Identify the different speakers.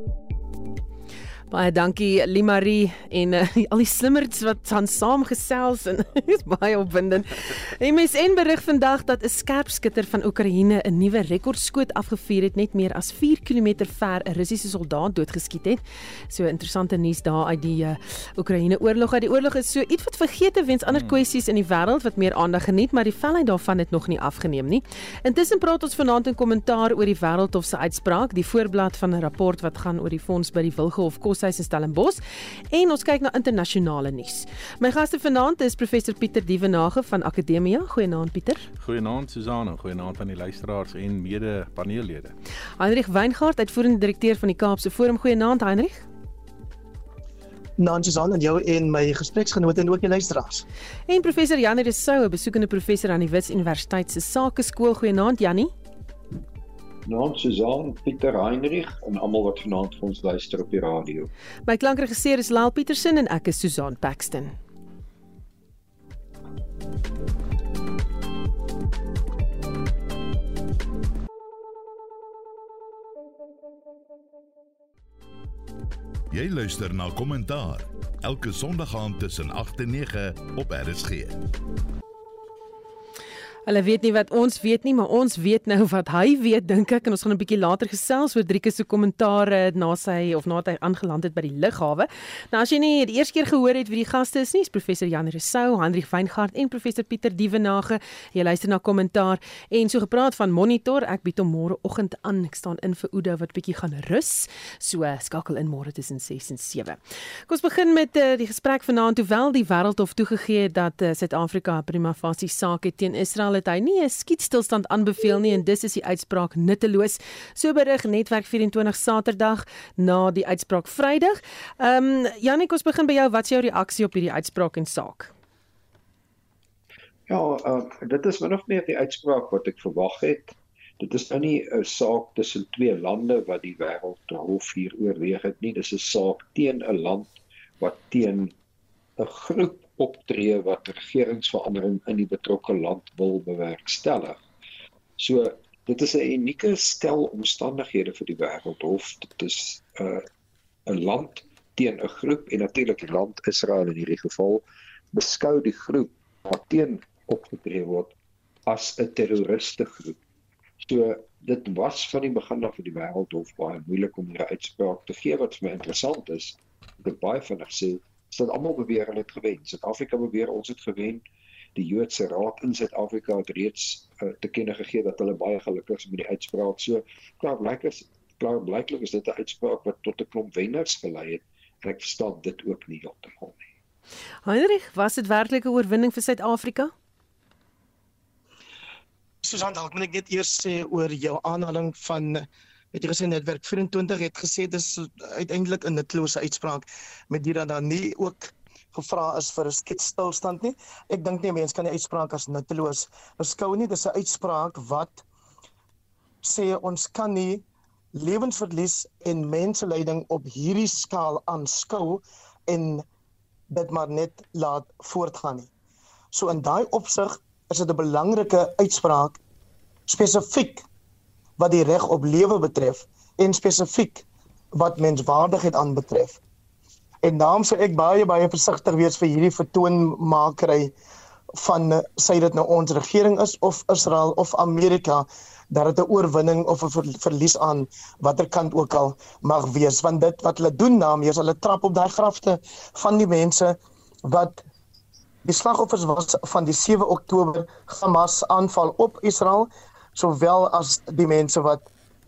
Speaker 1: Baie dankie Limarie en uh, al die slimmerds wat aan saamgesels en is baie opwindend. MSN berig vandag dat 'n skerpskutter van Oekraïne 'n nuwe rekordskoot afgevuur het net meer as 4 km ver 'n Russiese soldaat doodgeskiet het. So interessante nuus daar uit die uh, Oekraïne oorlog. Die oorlog is so iets wat vergeete weens ander hmm. kwessies in die wêreld wat meer aandag geniet, maar die velheid daarvan het nog nie afgeneem nie. Intussen praat ons vanaand in kommentaar oor die wêreldhof se uitspraak, die voorblad van 'n rapport wat gaan oor die fonds by die Wilgehof kos Koshuis in Stellenbosch en ons kyk na internasionale nuus. My gaste vanaand is professor Pieter Dievenage van Akademia. Goeienaand Pieter.
Speaker 2: Goeienaand Susanne, goeienaand aan die luisteraars en mede paneellede.
Speaker 1: Heinrich Weingart, uitvoerende direkteur van die Kaapse Forum. Goeienaand Heinrich.
Speaker 3: Naantjie aan jou en my gespreksgenote en ook die luisteraars.
Speaker 1: En professor Janie de Sou, besoekende professor aan die Wits Universiteit se Sakeskool. Goeienaand Janie.
Speaker 4: Naam Susan Pieter Heinrich en almal wat vanaand vir ons luister op die radio.
Speaker 1: My klankregisseur is Laal Petersen en ek is Susan Paxton.
Speaker 5: Jy luister na kommentaar elke Sondag aand tussen 8 en 9 op RSG.
Speaker 1: Hulle weet nie wat ons weet nie, maar ons weet nou wat hy weet dink ek en ons gaan 'n bietjie later gesels oor Drieke se kommentare na sy of nadat hy aangeland het by die lughawe. Nou as jy nie die eerste keer gehoor het wie die gaste is nie, is professor Jan Resou, Hendrik Weingart en professor Pieter Dievenage. Jy luister na kommentaar en so gepraat van monitor. Ek bied hom môre oggend aan. Ek staan in vir Oudo wat bietjie gaan rus. So skakel in môre tussen 6 en 7. Kom ons begin met uh, die gesprek vanaand. Hoewel die wêreldhof toegegee het dat uh, Suid-Afrika prima facie saak het teen Israel het hy nie 'n skietstilstand aanbeveel nie en dis is die uitspraak nutteloos. So berig Netwerk 24 Saterdag na die uitspraak Vrydag. Ehm um, Janik, ons begin by jou. Wat is jou reaksie op hierdie uitspraak en saak?
Speaker 4: Ja, uh, dit is min of meer die uitspraak wat ek verwag het. Dit is nou nie 'n saak tussen twee lande wat die wêreldhof hier oorweeg het nie. Dis 'n saak teen 'n land wat teen 'n groep optree wat regeringsverandering in die betrokke land wil bewerkstellig. So dit is 'n unieke stel omstandighede vir die wêreldhof. Dit is 'n uh, 'n land teen 'n groep en natuurlik die land Israel in hierdie geval beskou die groep wat teen opgetree word as 'n terroriste groep. So dit was van die begin af vir die wêreldhof baie moeilik om 'n uitspraak te gee wat vir my interessant is. Dit baie vinnig sê sit almal beweer hulle het gewen. Suid-Afrika beweer ons het gewen. Die Joodse Raad in Suid-Afrika het reeds uh, te kenne gegee dat hulle baie gelukkig is met die uitspraak. So klaar blyklik is klaar blyklik is dit 'n uitspraak wat tot 'n klomp wenners gelei het en ek verstaan dit ook nie heeltemal nie.
Speaker 1: Heinrich, was dit werklik 'n oorwinning vir Suid-Afrika?
Speaker 3: Susan, dalk moet ek net eers sê oor jou aanhaling van het jy gesê netwerk 24 het gesê dis uiteindelik 'n nutlose uitspraak met dit dat daar nie ook gevra is vir 'n sketstilstand nie. Ek dink nie mense kan die uitspraak as nutteloos beskou nie. Dis 'n uitspraak wat sê ons kan nie lewensverlies en menselyding op hierdie skaal aanskou en dit maar net laat voortgaan nie. So in daai opsig is dit 'n belangrike uitspraak spesifiek wat die reg op lewe betref en spesifiek wat menswaardigheid aanbetref. En daarom sou ek baie baie versigtig wees vir hierdie vertoonmakery van sy dit nou ons regering is of Israel of Amerika dat dit 'n oorwinning of 'n ver, verlies aan watter kant ook al mag wees want dit wat hulle doen daarmee is hulle trap op daai grafte van die mense wat die slagoffers was van die 7 Oktober Hamas aanval op Israel sowel as die mense wat